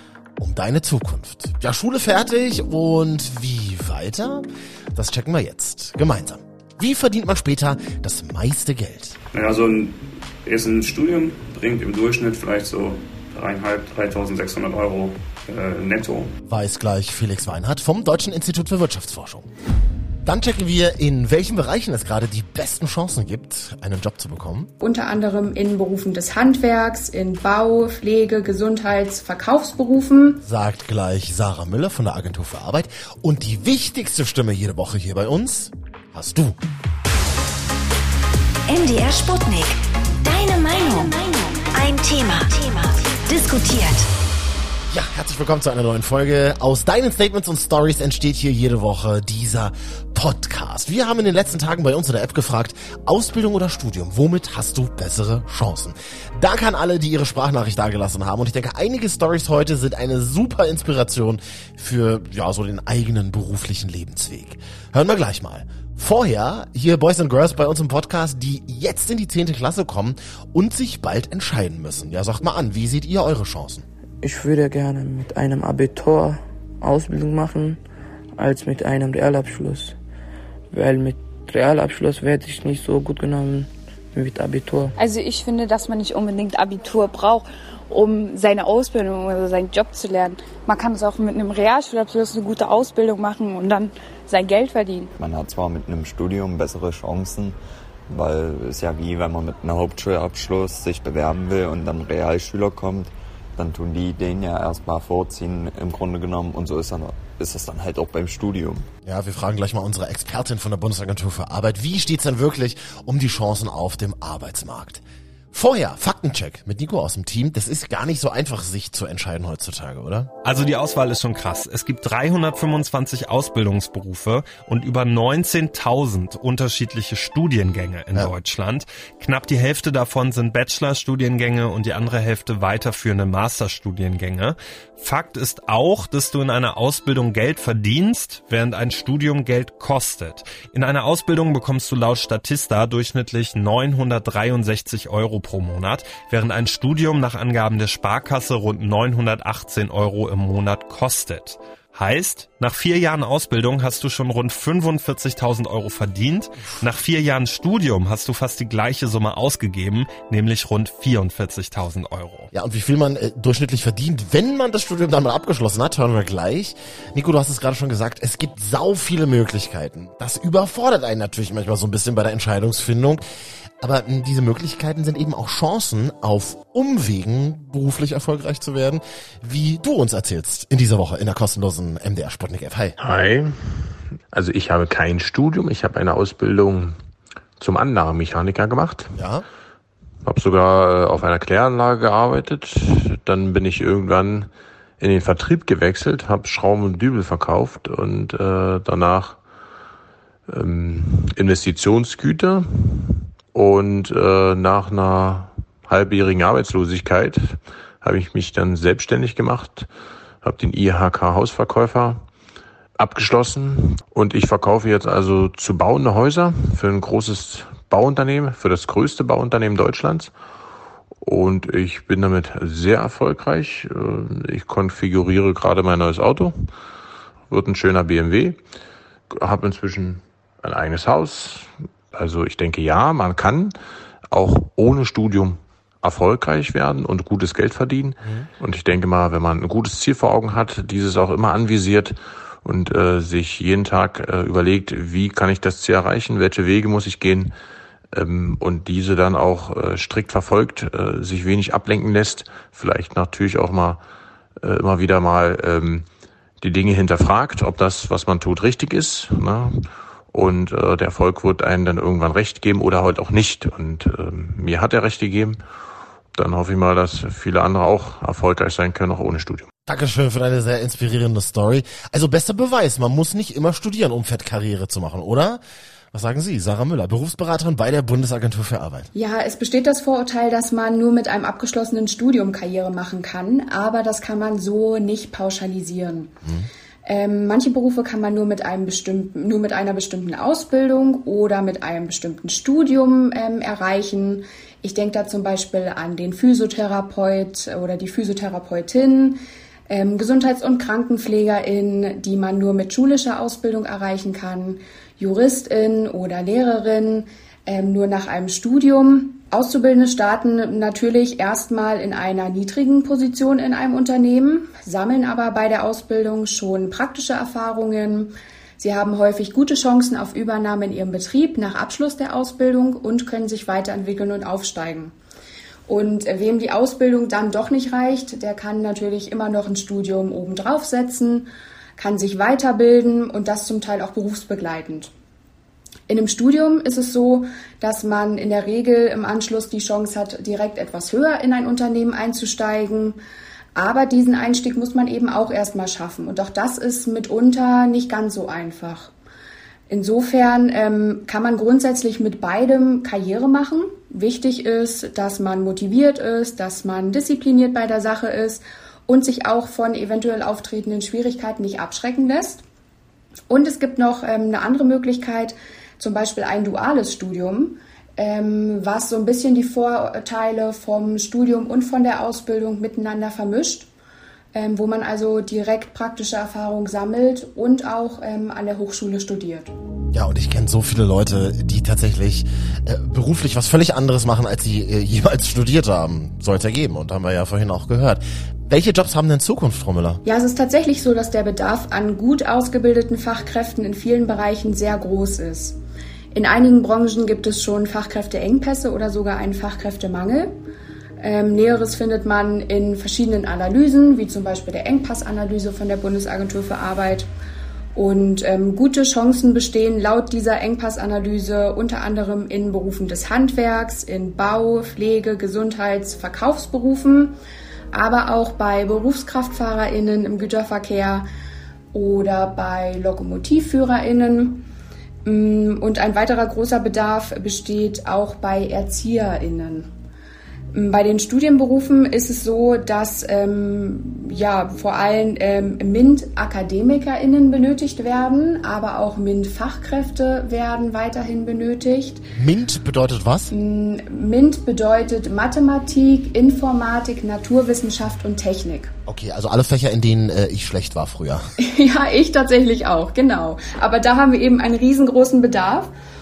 um deine Zukunft. Ja, Schule fertig und wie weiter? Das checken wir jetzt gemeinsam. Wie verdient man später das meiste Geld? Naja, so ein, erst ein Studium bringt im Durchschnitt vielleicht so 3.500, 3.600 Euro äh, netto. Weiß gleich Felix Weinhardt vom Deutschen Institut für Wirtschaftsforschung. Dann checken wir, in welchen Bereichen es gerade die besten Chancen gibt, einen Job zu bekommen. Unter anderem in Berufen des Handwerks, in Bau, Pflege, Gesundheits-, Verkaufsberufen. Sagt gleich Sarah Müller von der Agentur für Arbeit. Und die wichtigste Stimme jede Woche hier bei uns hast du. MDR Sputnik. Deine Meinung. Ein Thema. Diskutiert. Ja, herzlich willkommen zu einer neuen Folge. Aus deinen Statements und Stories entsteht hier jede Woche dieser Podcast. Wir haben in den letzten Tagen bei uns in der App gefragt, Ausbildung oder Studium, womit hast du bessere Chancen? Danke an alle, die ihre Sprachnachricht dagelassen haben und ich denke, einige Stories heute sind eine super Inspiration für, ja, so den eigenen beruflichen Lebensweg. Hören wir gleich mal. Vorher hier Boys and Girls bei uns im Podcast, die jetzt in die zehnte Klasse kommen und sich bald entscheiden müssen. Ja, sagt mal an, wie seht ihr eure Chancen? Ich würde gerne mit einem Abitur Ausbildung machen, als mit einem Realabschluss. Weil mit Realabschluss werde ich nicht so gut genommen wie mit Abitur. Also ich finde, dass man nicht unbedingt Abitur braucht, um seine Ausbildung oder seinen Job zu lernen. Man kann es auch mit einem Realschulabschluss eine gute Ausbildung machen und dann sein Geld verdienen. Man hat zwar mit einem Studium bessere Chancen, weil es ja wie wenn man mit einem Hauptschulabschluss sich bewerben will und dann Realschüler kommt dann tun die den ja erstmal vorziehen im Grunde genommen und so ist dann ist es dann halt auch beim Studium. Ja, wir fragen gleich mal unsere Expertin von der Bundesagentur für Arbeit, wie steht's denn wirklich um die Chancen auf dem Arbeitsmarkt? Vorher, Faktencheck mit Nico aus dem Team. Das ist gar nicht so einfach, sich zu entscheiden heutzutage, oder? Also die Auswahl ist schon krass. Es gibt 325 Ausbildungsberufe und über 19.000 unterschiedliche Studiengänge in ja. Deutschland. Knapp die Hälfte davon sind Bachelorstudiengänge und die andere Hälfte weiterführende Masterstudiengänge. Fakt ist auch, dass du in einer Ausbildung Geld verdienst, während ein Studium Geld kostet. In einer Ausbildung bekommst du laut Statista durchschnittlich 963 Euro pro Monat, während ein Studium nach Angaben der Sparkasse rund 918 Euro im Monat kostet. Heißt, nach vier Jahren Ausbildung hast du schon rund 45.000 Euro verdient. Nach vier Jahren Studium hast du fast die gleiche Summe ausgegeben, nämlich rund 44.000 Euro. Ja, und wie viel man äh, durchschnittlich verdient, wenn man das Studium dann mal abgeschlossen hat, hören wir gleich. Nico, du hast es gerade schon gesagt, es gibt sau viele Möglichkeiten. Das überfordert einen natürlich manchmal so ein bisschen bei der Entscheidungsfindung. Aber diese Möglichkeiten sind eben auch Chancen, auf Umwegen beruflich erfolgreich zu werden, wie du uns erzählst in dieser Woche in der kostenlosen MDR Sputnik App. Hi. Hi. Also ich habe kein Studium, ich habe eine Ausbildung zum Anlagenmechaniker gemacht. Ja. Habe sogar äh, auf einer Kläranlage gearbeitet. Dann bin ich irgendwann in den Vertrieb gewechselt, habe Schrauben und Dübel verkauft und äh, danach ähm, Investitionsgüter und äh, nach einer halbjährigen Arbeitslosigkeit habe ich mich dann selbstständig gemacht, habe den IHK Hausverkäufer abgeschlossen und ich verkaufe jetzt also zu bauende Häuser für ein großes Bauunternehmen, für das größte Bauunternehmen Deutschlands. Und ich bin damit sehr erfolgreich. Ich konfiguriere gerade mein neues Auto. Wird ein schöner BMW. Habe inzwischen ein eigenes Haus, also ich denke, ja, man kann auch ohne Studium erfolgreich werden und gutes Geld verdienen. Mhm. Und ich denke mal, wenn man ein gutes Ziel vor Augen hat, dieses auch immer anvisiert und äh, sich jeden Tag äh, überlegt, wie kann ich das Ziel erreichen, welche Wege muss ich gehen ähm, und diese dann auch äh, strikt verfolgt, äh, sich wenig ablenken lässt, vielleicht natürlich auch mal äh, immer wieder mal ähm, die Dinge hinterfragt, ob das, was man tut, richtig ist. Ne? Und äh, der Erfolg wird einen dann irgendwann recht geben oder halt auch nicht. Und äh, mir hat er recht gegeben. Dann hoffe ich mal, dass viele andere auch erfolgreich sein können, auch ohne Studium. Dankeschön für deine sehr inspirierende Story. Also bester Beweis, man muss nicht immer studieren, um Fettkarriere zu machen, oder? Was sagen Sie, Sarah Müller, Berufsberaterin bei der Bundesagentur für Arbeit? Ja, es besteht das Vorurteil, dass man nur mit einem abgeschlossenen Studium Karriere machen kann, aber das kann man so nicht pauschalisieren. Hm. Ähm, manche Berufe kann man nur mit einem bestimmten, nur mit einer bestimmten Ausbildung oder mit einem bestimmten Studium ähm, erreichen. Ich denke da zum Beispiel an den Physiotherapeut oder die Physiotherapeutin, ähm, Gesundheits- und Krankenpflegerin, die man nur mit schulischer Ausbildung erreichen kann, Juristin oder Lehrerin, ähm, nur nach einem Studium. Auszubildende starten natürlich erstmal in einer niedrigen Position in einem Unternehmen, sammeln aber bei der Ausbildung schon praktische Erfahrungen. Sie haben häufig gute Chancen auf Übernahme in ihrem Betrieb nach Abschluss der Ausbildung und können sich weiterentwickeln und aufsteigen. Und äh, wem die Ausbildung dann doch nicht reicht, der kann natürlich immer noch ein Studium obendrauf setzen, kann sich weiterbilden und das zum Teil auch berufsbegleitend. In einem Studium ist es so, dass man in der Regel im Anschluss die Chance hat, direkt etwas höher in ein Unternehmen einzusteigen. Aber diesen Einstieg muss man eben auch erstmal schaffen. Und auch das ist mitunter nicht ganz so einfach. Insofern ähm, kann man grundsätzlich mit beidem Karriere machen. Wichtig ist, dass man motiviert ist, dass man diszipliniert bei der Sache ist und sich auch von eventuell auftretenden Schwierigkeiten nicht abschrecken lässt. Und es gibt noch ähm, eine andere Möglichkeit, zum Beispiel ein duales Studium, ähm, was so ein bisschen die Vorteile vom Studium und von der Ausbildung miteinander vermischt, ähm, wo man also direkt praktische Erfahrung sammelt und auch ähm, an der Hochschule studiert. Ja, und ich kenne so viele Leute, die tatsächlich äh, beruflich was völlig anderes machen, als sie äh, jemals studiert haben. Soll es ja geben und haben wir ja vorhin auch gehört. Welche Jobs haben denn Zukunft, Frau Müller? Ja, es ist tatsächlich so, dass der Bedarf an gut ausgebildeten Fachkräften in vielen Bereichen sehr groß ist. In einigen Branchen gibt es schon Fachkräfteengpässe oder sogar einen Fachkräftemangel. Ähm, Näheres findet man in verschiedenen Analysen, wie zum Beispiel der Engpassanalyse von der Bundesagentur für Arbeit. Und ähm, gute Chancen bestehen laut dieser Engpassanalyse unter anderem in Berufen des Handwerks, in Bau, Pflege, Gesundheits-, Verkaufsberufen, aber auch bei BerufskraftfahrerInnen im Güterverkehr oder bei LokomotivführerInnen. Mm, und ein weiterer großer Bedarf besteht auch bei ErzieherInnen. Bei den Studienberufen ist es so, dass ähm, ja vor allem ähm, MINT-AkademikerInnen benötigt werden, aber auch MINT-Fachkräfte werden weiterhin benötigt. MINT bedeutet was? MINT bedeutet Mathematik, Informatik, Naturwissenschaft und Technik. Okay, also alle Fächer, in denen äh, ich schlecht war früher. ja, ich tatsächlich auch, genau. Aber da haben wir eben einen riesengroßen Bedarf.